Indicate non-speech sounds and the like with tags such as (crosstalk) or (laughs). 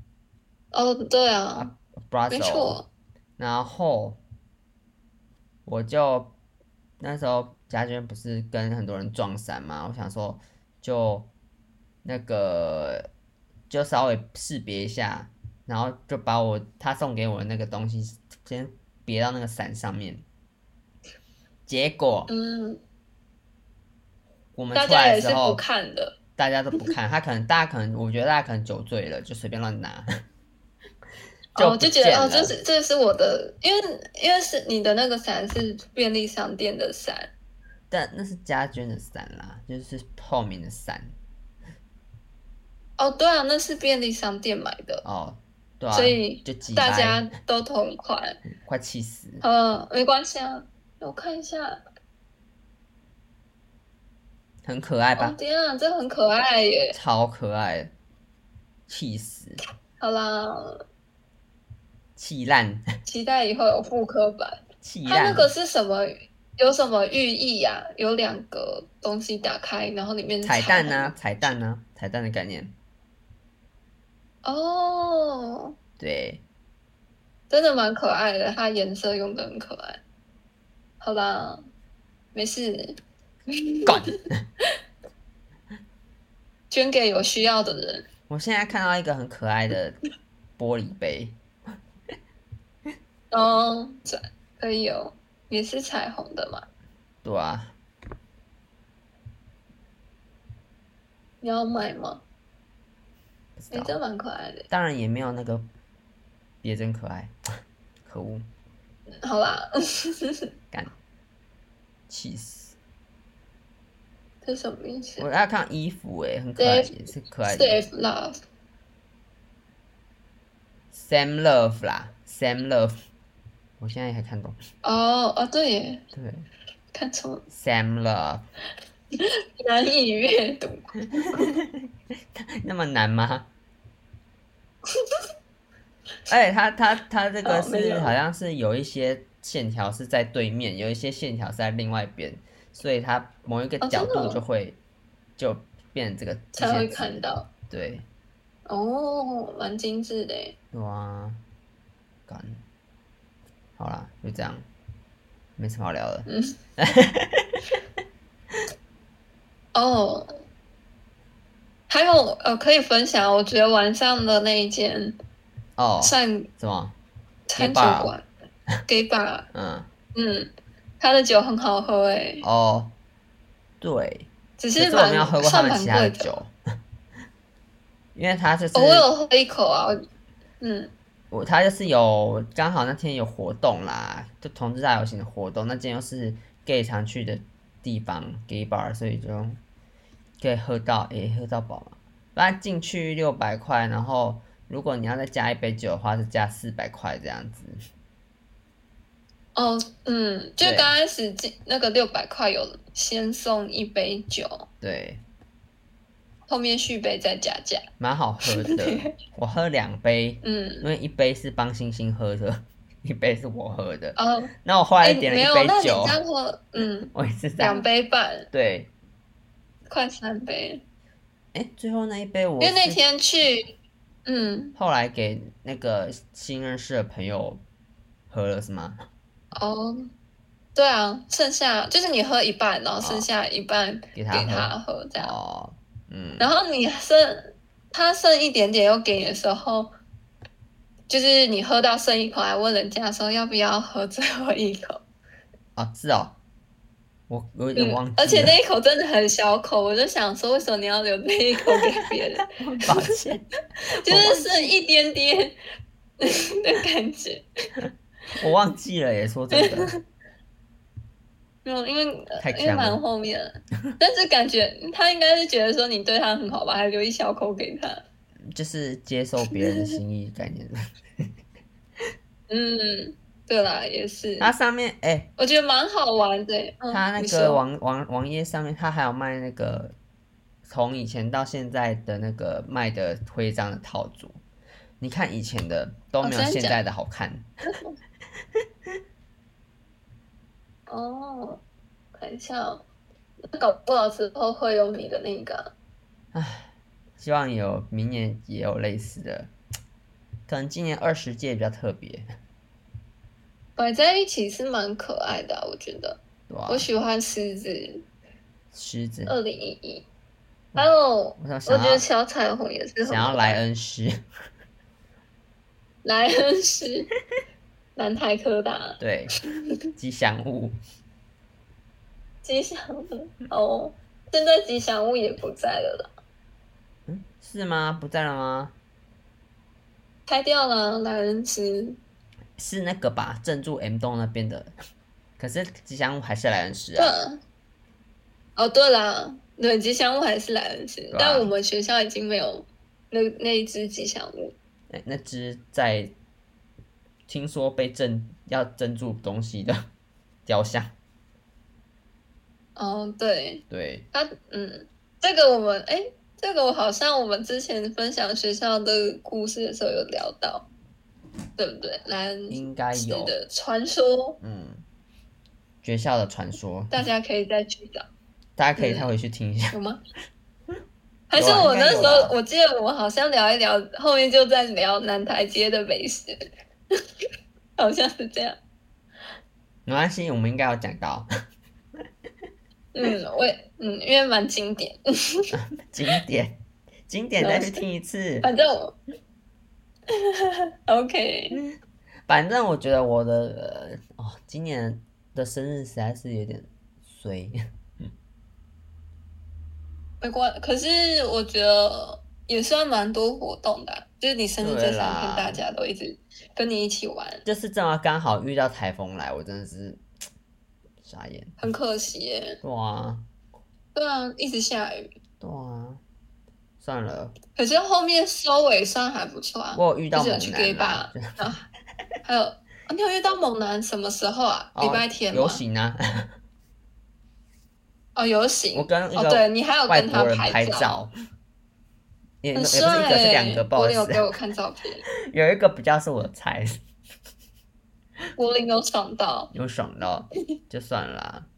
哦，对啊， ？Brazil，没错，然后我就那时候家娟不是跟很多人撞衫嘛，我想说就那个就稍微识别一下，然后就把我他送给我的那个东西先别到那个伞上面。结果嗯，我们大出家来也的是时候，不看的，大家都不看，他可能大家可能我觉得大家可能酒醉了，就随便乱拿， (laughs) 哦，不就见觉得哦，了这是这是我的，因为因为是你的那个伞是便利商店的伞，但那是家娟的伞啦，就是透明的伞哦，对啊，那是便利商店买的，哦，对啊，所以就挤大掰家都同款，快气死！嗯，没关系啊，我看一下，很可爱哦吧？天啊，这很可爱耶，超可爱的，气死，好啦，气烂， (laughs) 期待以后有复刻版。气它那烂。个是什么？有什么寓意呀、有两个东西打开，然后里面是彩蛋呢、啊，彩蛋啊，彩蛋的概念，哦，对，真的蛮可爱的，它颜色用的很可爱。好啦，没事，干！ (laughs) 捐给有需要的人。我现在看到一个很可爱的玻璃杯，哦，这可以哦，也是彩虹的嘛。对啊，你要买吗？不知哎、道，这蛮可爱的。当然也没有那个别针可爱，可恶，好啦，干，气死！这什么意思我要看衣服诶、很可爱，也是可爱的？Save love。 Sam Love 啦，Sam Love，我现在也看懂，哦哦，对耶，对看错， ，Sam Love。难以阅读。那么难吗？而且它它它这个哦没是有好像是有一些线条是在对面，有一些线条是在另外一边，所以它某一个哦角真的度哦就会、就变成这个才这会些字看到。对，哦，蛮精致的耶。哇，啊干，好啦，就这样，没什么好聊的。嗯。哦，还有呃，可以分享，我觉得晚上的那一间哦，算什么？餐 gay 酒 bar 馆，gay bar，嗯，嗯，他的酒很好喝诶，哦，对，只可是是我没有蛮喝过他算们蛮其他的贵的。酒， (laughs) 因为它就是、哦我有喝一口啊，嗯，我他就是有刚好那天有活动啦，就同志大游行的活动，那间又是 gay 常去的地方 gay bar，所以就可以喝到诶、喝到饱嘛。反正进去六百块，然后如果你要再加一杯酒的话，是加四百块这样子。哦，嗯，就对刚开始进那个六百块有先送一杯酒，对，后面续杯再加价，蛮好喝的。我喝两杯，嗯，因为一杯是帮星星喝的，一杯是我喝的。哦，那我后来哎，点了没有，一杯那你酒，这样喝， (laughs) 嗯，我也是这样两。杯半，对，快三杯，哎、最后那一杯我因为那是天去，嗯，后来给那个新认识的朋友喝了是吗？哦，对啊，剩下就是你喝一半，然后剩下一半哦给给他喝他喝这样。哦，嗯，啊然后你剩他剩一点点又给你的时候，就是你喝到剩一口，还问人家说要不要喝最后一口。哦，是哦，我我有点嗯忘记、，而且那一口真的很小口，我就想说，为什么你要留那一口给 (laughs) 别 (laughs) 人？那抱歉，就是剩一点点 (laughs) 的感觉。我忘记了耶，说真的，没有，因为呃太因为呛蛮了，后面了，但是感觉他应该是觉得说你对他很好吧，还留一小口给他。就是接受别人的心意概念。嗯， (laughs) 对啦，也是，它上面哎、我觉得蛮好玩的。嗯、它那你个说网网网页上面，它还有卖那个从以前到现在的那个卖的徽章的套组。你看以前的都哦没有真的现假在的好看，哦，看一下哦，那搞不好之后会有你的那个。希望有明年也有类似的，可能今年二十届比较特别，摆在一起是蛮可爱的啊、我觉得对吧、我喜欢狮子狮子，二零一一，还有我想我想觉得要小彩虹也是很想要可莱爱恩狮， (laughs) 莱恩狮，南台科大对，吉祥物，吉祥物哦，现在吉祥物也不在了啦，嗯，是吗？不在了吗？拆掉了莱恩狮，是那个吧，镇住 M 栋那边的，可是吉祥物还是莱恩狮对啊，啊，哦对啦，对吉祥物还是莱恩狮，啊但我们学校已经没有那那一只吉祥物那那只在听说被镇要镇住东西的 (laughs) 雕像，哦，对，对，他嗯，这个我们哎，这个我好像我们之前分享学校的故事的时候有聊到，对不对？莱恩应该斯有，的传说，嗯，学校的传说，大家可以再去找，大家可以再回去听一下，有吗？还是我那时应该有吧候，我记得我好像聊一聊，后面就在聊南台街的美食， (laughs) 好像是这样。没关系，我们应该有讲到 (laughs) 嗯，我也嗯，因为蛮经典，经典，经典再去听一次。反正我 (laughs) OK，嗯反正我觉得我的呃哦，今年的生日实在是有点衰， (laughs) 没关，可是我觉得也算蛮多活动的啊、就是你生日这对三啦天，大家都一直跟你一起玩，就是正好刚好遇到台风来，我真的是傻眼。很可惜耶。对啊，对啊，一直下雨，对啊，算了，可是后面收尾算还不错啊。我有遇到就是有猛去 gay 男啦吧，还有，啊你有遇到猛男什么时候啊？哦礼拜天吗游？行啊，哦，游行。我跟一哦，对个你还有外跟他国人拍照，照，也也很不是一个是帅两耶个，不好柏意林有给思，我看照片，有一个比较是我的菜，柏林有爽到，有爽到就算了 (laughs) 啦